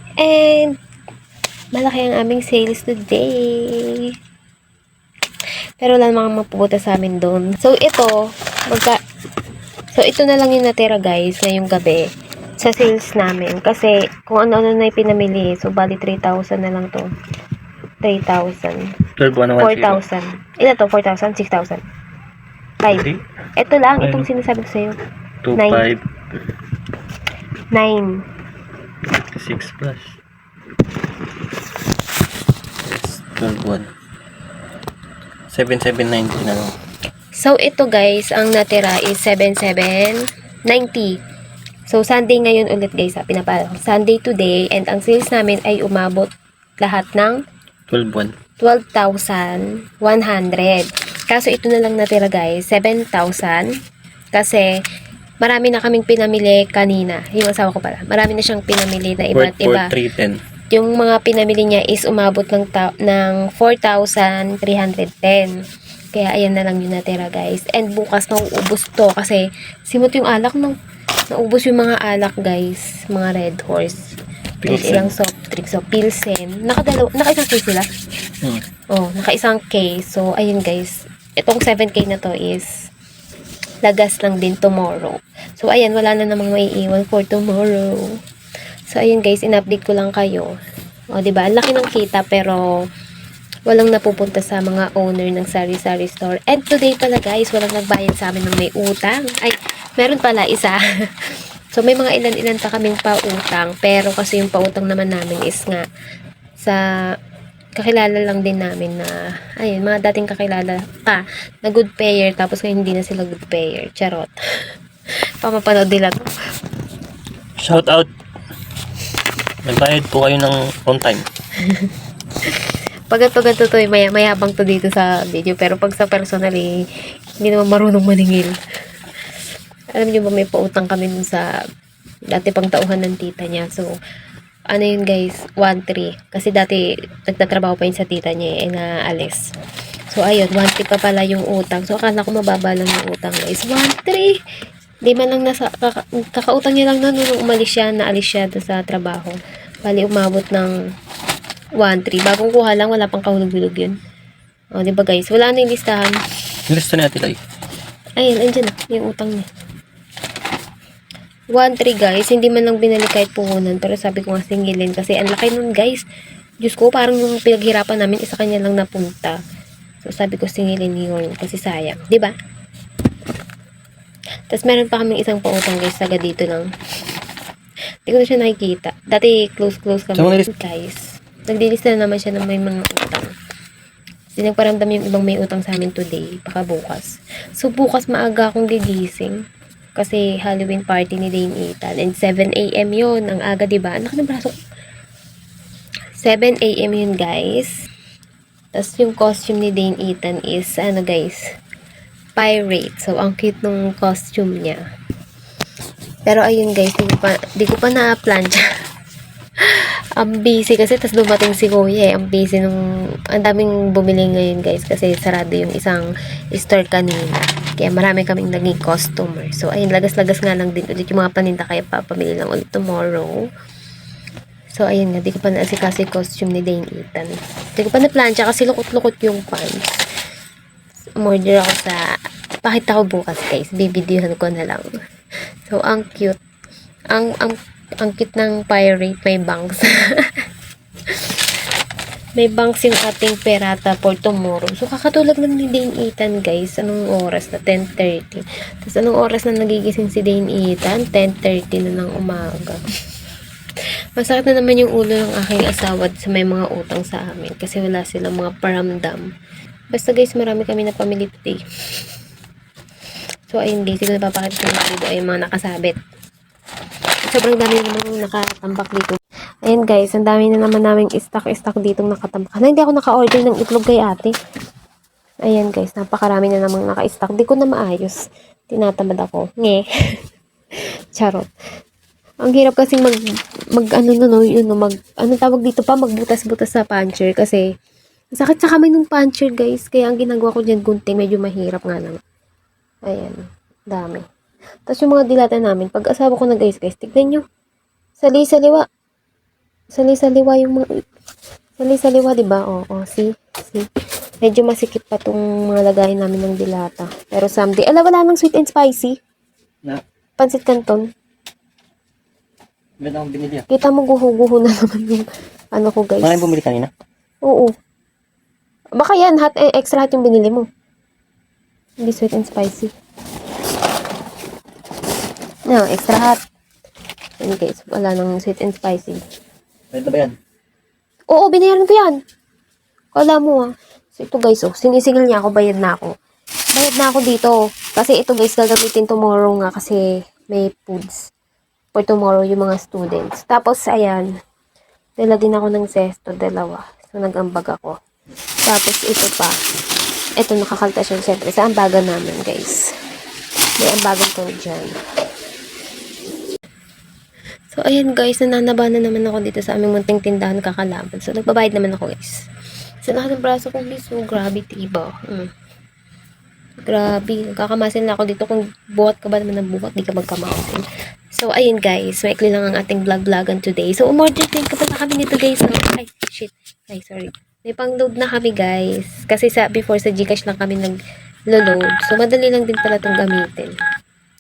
And, malaki ang aming sales today. Pero wala namang mapupunta sa amin doon. So, ito, magka... So, ito na lang yung natira guys, ngayong gabi. Sa sales namin. Kasi, kung ano-ano na yung pinamili. So, bali 3,000 na lang to. 3,000. 4,000. Ilan to? 4,000? 6,000? 5. Ito lang, itong sinasabi ko sa'yo. 2, Nine. 5, 9. 6 plus. Yes, 12, 1. 7790 na lang. So, ito guys, ang natira is 7790. So, Sunday ngayon ulit guys, ha, pinapalo. Sunday today, and ang sales namin ay umabot lahat ng 12, 1. 12,100. Kaso ito na lang natira guys, 7,000. Kasi, marami na kaming pinamili kanina. Yung asawa ko pala. Marami na siyang pinamili na iba't iba. for 310. Yung mga pinamili niya is umabot ng, ng 4,310. Kaya ayan na lang yung natira guys. And bukas nauubos to kasi simot yung alak ng naubos yung mga alak guys. Mga red horse. And Pilsen. ilang soft drinks. So, Pilsen. Nakadalaw, naka-isang case sila? Hmm. Oh, naka-isang case. So, ayun guys. Itong 7K na to is lagas lang din tomorrow. So, ayan, wala na namang maiiwan for tomorrow. So, ayun guys, in-update ko lang kayo. O, di ba? Ang laki ng kita pero walang napupunta sa mga owner ng sari-sari store. And today pala guys, walang nagbayad sa amin ng may utang. Ay, meron pala isa. so, may mga ilan-ilan pa kaming pautang. Pero kasi yung pautang naman namin is nga sa kakilala lang din namin na ayun, mga dating kakilala pa na good payer tapos ngayon hindi na sila good payer. Charot. Pamapanood nila to. Shout out. Nagbayad po kayo ng on time. Pag ito ganito to, may, mayabang to dito sa video. Pero pag sa personal, eh, hindi naman marunong maningil. Alam niyo ba, may pautang kami dun sa dati pang tauhan ng tita niya. So, ano yun guys, 1-3. Kasi dati, nagtatrabaho pa yun sa tita niya, eh, na alis. So, ayun, 1-3 pa pala yung utang. So, akala ko mababa lang yung utang guys. 1-3! Di man lang nasa, kaka, kakautang niya lang na nung umalis siya, naalis siya sa trabaho. Bali, umabot ng 1-3. Bagong kuha lang, wala pang kahulog-hulog yun. O, di ba guys? Wala na yung listahan. Lista natin ay. Ayun, andyan na, yung utang niya. 1-3 guys, hindi man lang binalik kahit puhunan. Pero sabi ko nga singilin kasi ang laki nun guys. Diyos ko, parang yung pinaghirapan namin, isa kanya lang napunta. So sabi ko singilin yun kasi sayang. 'Di ba? Tapos meron pa kaming isang pautang guys, taga dito lang. Hindi ko na siya nakikita. Dati close-close kami Saan guys. Nagdilista na naman siya ng may mga utang. Kasi nagparamdam yung ibang may utang sa amin today, baka bukas. So bukas maaga akong gigising. Kasi Halloween party ni Dane Ethan. And 7 a.m. yun. Ang aga, di ba? Anak ng braso. 7 a.m. yun, guys. Tapos yung costume ni Dane Ethan is, ano guys, pirate. So, ang cute nung costume niya. Pero ayun guys, di ko pa, di ko pa na-plancha. ang busy kasi, tas dumating si Kuya eh. Ang busy nung, ang daming bumili ngayon guys kasi sarado yung isang store kanina. Kaya marami kaming naging customer. So, ayun, lagas-lagas nga lang din ulit yung mga paninda kaya papamili lang ulit tomorrow. So, ayun nga, di ko pa naasikaso yung costume ni Dane Ethan. Di ko pa na-plancha kasi lukot-lukot yung pants. Umorder ako sa, pakita ko bukas guys, bibidyohan ko na lang. So, ang cute. Ang, ang, ang cute ng pirate, may bangs. may bangs yung ating perata for tomorrow. So, kakatulog lang ni Dane Ethan, guys. Anong oras na? 10.30. Tapos, anong oras na nagigising si Dane Ethan? 10.30 na ng umaga. Masakit na naman yung ulo ng aking asawa sa may mga utang sa amin kasi wala silang mga paramdam. Basta guys, marami kami na pamili today. So, ayun guys, ko napapakita sa video ay yung mga nakasabit. Sobrang dami na naman nakatambak dito. Ayun guys, ang dami na naman namin stock-stock dito nakatambak. Na hindi ako naka-order ng itlog kay ate. Ayan guys, napakarami na namang naka-stock. Di ko na maayos. Tinatamad ako. Nge. Charot. Ang hirap kasi mag, mag ano na no, yun mag, ano tawag dito pa, magbutas-butas sa puncher kasi sakit sa kamay ng puncher guys. Kaya ang ginagawa ko dyan gunting, medyo mahirap nga lang. Ayan, dami. Tapos yung mga dilata namin, pag asawa ko nag-ayos guys, tignan nyo. Sali-saliwa. Sali-saliwa yung mga... Sali-saliwa, di ba? Oo, oh, see? See? Medyo masikip pa tong mga lagayan namin ng dilata. Pero someday, ala, wala nang sweet and spicy. Na, Pansit canton. ba't akong binili ah? Kita mo guho-guho na naman yung ano ko guys. Mga bumili kanina? Oo. Baka yan, hot, eh, extra hot yung binili mo. Hindi sweet and spicy. No, extra hot. In case, wala nang sweet and spicy. Ito ba yan? Oo, binayaran ko yan. Kala mo ah. So ito guys, oh, sinisigil niya ako, bayad na ako. Bayad na ako dito. Kasi ito guys, gagamitin tomorrow nga kasi may foods for tomorrow yung mga students. Tapos, ayan, dala din ako ng zesto, dalawa. So, nag-ambag ako. Tapos, ito pa. Ito, nakakalta siya siyempre sa ambagan namin, guys. May ambagan ko dyan. So, ayan guys, nananaba na naman ako dito sa aming munting tindahan kakalaban. So, nagbabayad naman ako guys. Sa lahat ng braso kong biso, grabe tiba. Mm. Grabe, kakamasin na ako dito kung buhat ka ba naman ng buhat, di ka magkamasin. So, ayun guys, maikli lang ang ating vlog-vlogan today. So, umorder din ka pala kami nito guys. No? Ay, shit. Ay, sorry. May pang-load na kami guys. Kasi sa before sa Gcash lang kami nag-load. So, madali lang din pala itong gamitin.